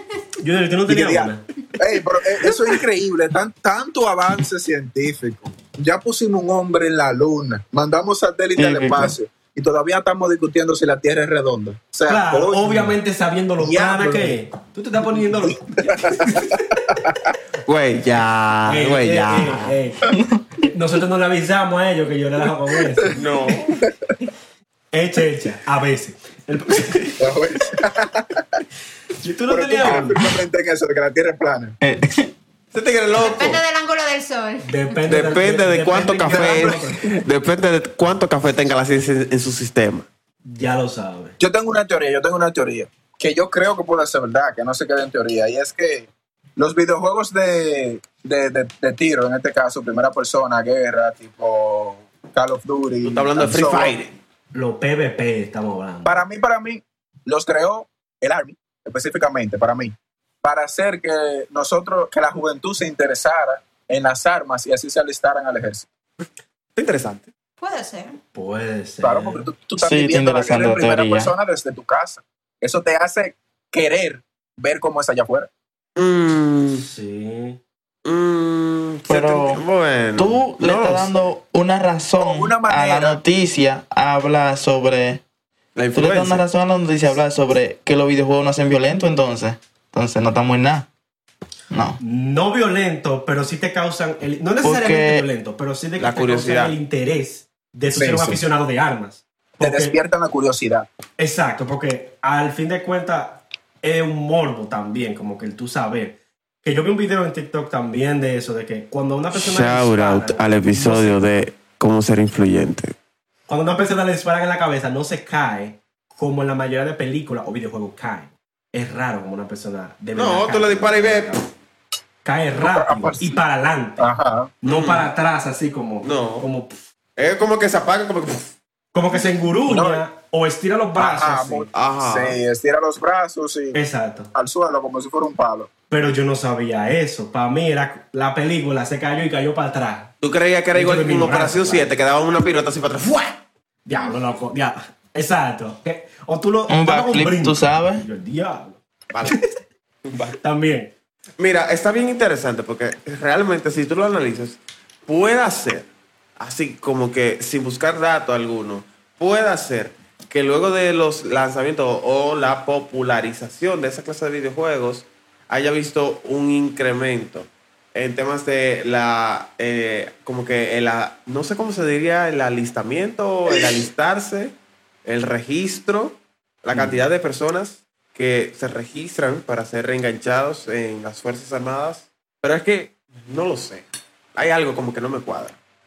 Junior, tú no Y que tenías diga, una. "Ey, pero eh, eso es increíble, tan- tanto avance científico. Ya pusimos un hombre en la luna, mandamos satélite al Sí, espacio y todavía estamos discutiendo si la Tierra es redonda. O sea, Claro, coño. obviamente sabiendo lo cana Diablo. que es. Tú te estás poniendo lo. Güey, ya, Ah, Eh, güey, eh, ya. eh, eh. Nosotros no le avisamos a ellos que yo le daba con eso. No. Hecha, hecha, a veces. El- A ver, tú no Pero tú tenías crees una. firmemente en eso, de que la Tierra es plana. Eh, Este tigre es loco. Depende del ángulo del sol. Depende, del- Depende de cuánto depende café, de cuánto- depende de cuánto café tenga la ciencia en en su sistema. Ya lo sabes. Yo tengo una teoría, yo tengo una teoría que yo creo que puede ser verdad, que no se quede en teoría, y es que los videojuegos de, de, de- de tiro, en este caso, primera persona, guerra, tipo Call of Duty. Tú estás hablando de Free Solo, Fire. Los PvP estamos hablando. Para mí, para mí, los creó el Army, específicamente, para mí, para hacer que nosotros, que la juventud se interesara en las armas y así se alistaran al ejército. Está interesante. Puede ser. Puede ser. Claro, porque tú, tú estás Sí, está viviendo la guerra en interesante primera teoría. persona desde tu casa. Eso te hace querer ver cómo es allá afuera. Mm, Sí. mm, Pero, setenta- bueno, Tú le Mm. no estás sé. dando una razón Una a la manera. noticia a hablar sobre. la Tú le estás dando influencia. una razón a la noticia a hablar sobre que los videojuegos no hacen violentos, entonces. Entonces no estamos en nada. No. No violento, pero sí te causan. El, no necesariamente Porque violento, pero sí te, la te curiosidad. causan el interés de tu Sí, ser un sí. aficionado de armas. Te Porque- despiertan la curiosidad. Exacto, porque al fin de cuentas es un morbo también, como que el tú saber. Que yo vi un video en TikTok también de eso, de que cuando una persona. Shout dispara, out al no episodio se- de cómo ser influyente. Cuando una persona le disparan en la cabeza, no se cae como en la mayoría de películas o videojuegos cae. Es raro como una persona. De No, verdad tú cae. le disparas y ve. Cae rápido aparte- y para adelante, Ajá. no para atrás, así como. Mm. No. Como, Es como que se apaga, como que. como que se enguruña No. o estira los brazos. Eh. Ajá, así. muy- eh. Ajá. Sí, estira los brazos y Exacto. al suelo como si fuera un palo. Pero yo no sabía eso. Para mí era la película se cayó y cayó para atrás. Tú creías que era Yo igual le que vi una un brazo, operación claro. 7, que daban una pirota así para atrás. ¡Fua! Diablo, loco. Diablo. Exacto. Que- O tú lo. Un dabas backflip, brinco. tú sabes. Yo, diablo. Vale. También. Mira, está bien interesante porque realmente si tú lo analizas, puede ser, así como que sin buscar dato alguno, puede ser que luego de los lanzamientos o la popularización de esa clase de videojuegos haya visto un incremento en temas de la, eh, como que el, a- no sé cómo se diría, el alistamiento, el alistarse, el registro, la cantidad de personas que se registran para ser reenganchados en las Fuerzas Armadas. Pero es que no lo sé. Hay algo como que no me cuadra.